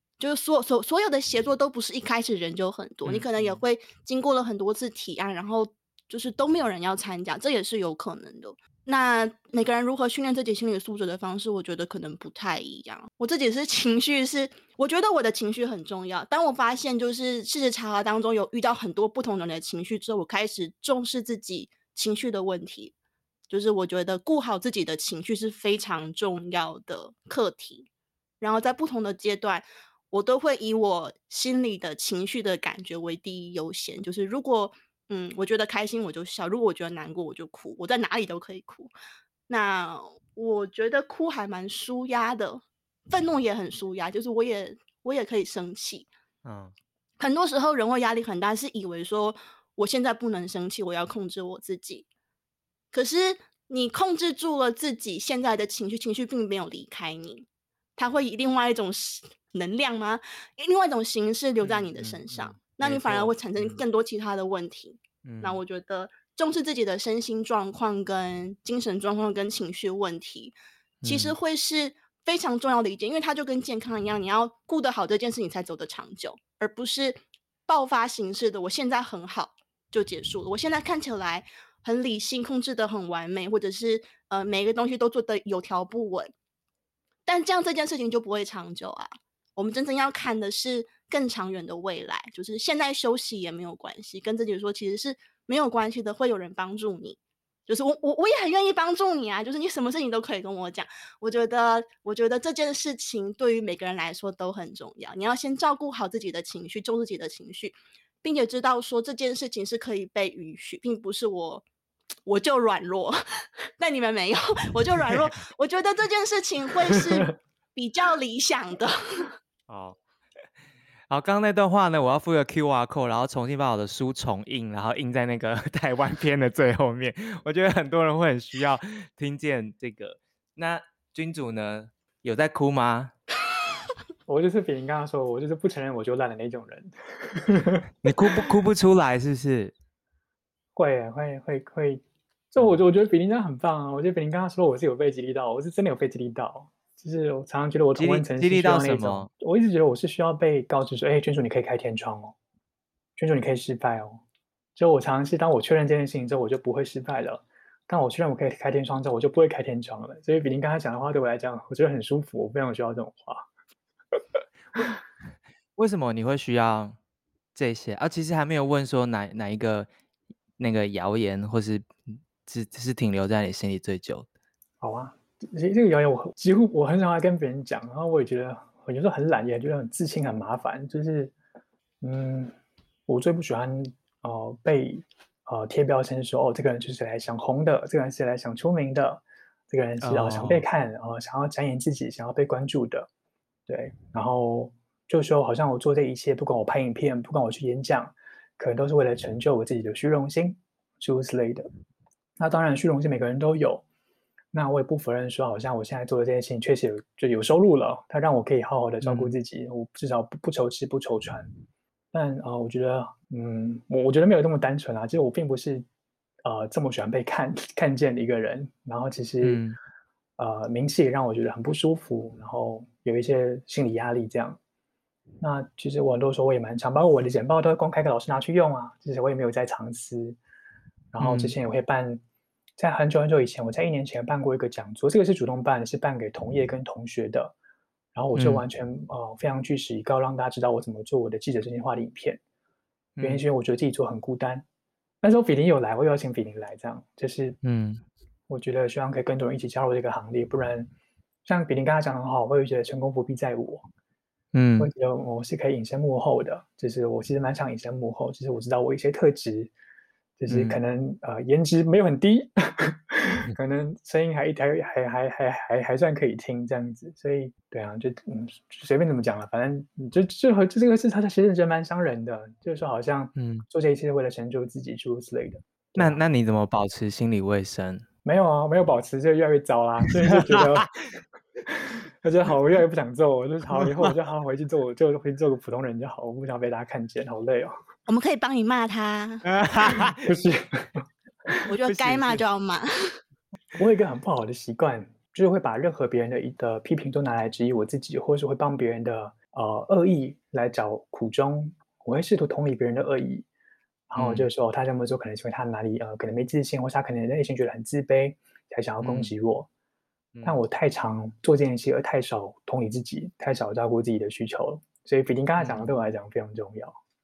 就是所所所有的协作都不是一开始人就很多，嗯、你可能也会经过了很多次提案，然后就是都没有人要参加，这也是有可能的。那每个人如何训练自己心理素质的方式，我觉得可能不太一样。我自己是 情绪是，我觉得我的情绪很重要。当我发现就是事实查核当中有遇到很多不同人的情绪之后，我开始重视自己情绪的问题。就是我觉得顾好自己的情绪是非常重要的课题。然后在不同的阶段，我都会以我心里的情绪的感觉为第一优先。就是如果嗯，我觉得开心我就笑，如果我觉得难过我就哭，我在哪里都可以哭。那我觉得哭还蛮舒压的，愤怒也很舒压，就是我也我也可以生气。嗯，很多时候人会压力很大，是以为说我现在不能生气，我要控制我自己。可是你控制住了自己现在的情绪，情绪并没有离开你，它会以另外一种能量吗？另外一种形式留在你的身上。嗯嗯嗯那你反而会产生更多其他的问题。嗯，那我觉得重视自己的身心状况、跟精神状况、跟情绪问题，其实会是非常重要的一件，因为它就跟健康一样，你要顾得好这件事情才走得长久，而不是爆发形式的。我现在很好就结束了，我现在看起来很理性，控制的很完美，或者是呃每一个东西都做得有条不紊，但这样这件事情就不会长久啊。我们真正要看的是更长远的未来，就是现在休息也没有关系，跟自己说其实是没有关系的，会有人帮助你。就是我我我也很愿意帮助你啊，就是你什么事情都可以跟我讲。我觉得我觉得这件事情对于每个人来说都很重要。你要先照顾好自己的情绪，重视自己的情绪，并且知道说这件事情是可以被允许，并不是我我就软弱。但你们没有，我就软弱。我觉得这件事情会是 比较理想的。好，好，刚刚那段话呢，我要附个 QR code，然后重新把我的书重印，然后印在那个 台湾篇的最后面。我觉得很多人会很需要听见这个。那君主呢，有在哭吗？我就是比你刚刚说，我就是不承认我就烂的那种人。你哭不哭不出来，是不是？会会会会，就我我觉得比林刚很棒啊！我觉得比林刚刚说我是有被激励到，我是真的有被激励到。就是我常常觉得我同温层是需要那种，我一直觉得我是需要被告知说，哎、欸，君主你可以开天窗哦，君主你可以失败哦。就我常常是当我确认这件事情之后，我就不会失败了。当我确认我可以开天窗之后，我就不会开天窗了。所以比您刚才讲的话对我来讲，我觉得很舒服，我非常需要这种话。为什么你会需要这些啊？其实还没有问说哪哪一个那个谣言，或是只只是停留在你心里最久的。好啊。这这个谣言我几乎我很少爱跟别人讲，然后我也觉得我有时候很懒，也觉得很自信很麻烦。就是，嗯，我最不喜欢呃被呃贴标签说哦，这个人就是来想红的，这个人是来想出名的，这个人是要想被看，然后、oh. 呃、想要展演自己，想要被关注的。对，然后就说好像我做这一切，不管我拍影片，不管我去演讲，可能都是为了成就我自己的虚荣心，诸如此类的。那当然，虚荣心每个人都有。那我也不否认说，好像我现在做的这件事情确实有就有收入了，它让我可以好好的照顾自己，嗯、我至少不不愁吃不愁穿。但啊、呃，我觉得，嗯，我我觉得没有那么单纯啊。其实我并不是呃这么喜欢被看 看见的一个人。然后其实、嗯、呃名气也让我觉得很不舒服，然后有一些心理压力这样。那其实我很多时候我也蛮常，包括我的简报都会公开给老师拿去用啊。其实我也没有在藏私。然后之前也会办。嗯在很久很久以前，我在一年前办过一个讲座，这个是主动办的，是办给同业跟同学的。然后我就完全、嗯、呃非常据实以告，让大家知道我怎么做我的记者真心话的影片。原因是因为我觉得自己做很孤单。那时候比林有来，我邀请比林来，这样就是嗯，我觉得希望可以更多人一起加入这个行列，不然像比林刚才讲的很好，我会觉得成功不必在我。嗯，我觉得我是可以隐身幕后的，就是我其实蛮想隐身幕后，其实我知道我一些特质。就是可能、嗯、呃颜值没有很低，可能声音还一还还还还还还算可以听这样子，所以对啊，就嗯随便怎么讲了，反正就就和就这个事，他其实觉得蛮伤人的，就是说好像嗯做这一切是为了成就自己诸如此类的。那那你怎么保持心理卫生？没有啊，没有保持就越来越糟啦，所以就觉得。他觉得好，我越来越不想做，我就好，以后我就好好回去做，我就回去做个普通人就好，我不想被大家看见，好累哦。我们可以帮你骂他，不是？我觉得该骂就要骂。我有一个很不好的习惯，就是会把任何别人的一的批评都拿来质疑我自己，或者是会帮别人的呃恶意来找苦衷。我会试图同理别人的恶意，然后就是说、嗯、他这么做可能是因为他哪里呃可能没自信，或是他可能内心觉得很自卑，才想要攻击我。嗯、但我太常做这件事，而太少同理自己，太少照顾自己的需求了。所以比丁刚才讲的对我来讲非常重要。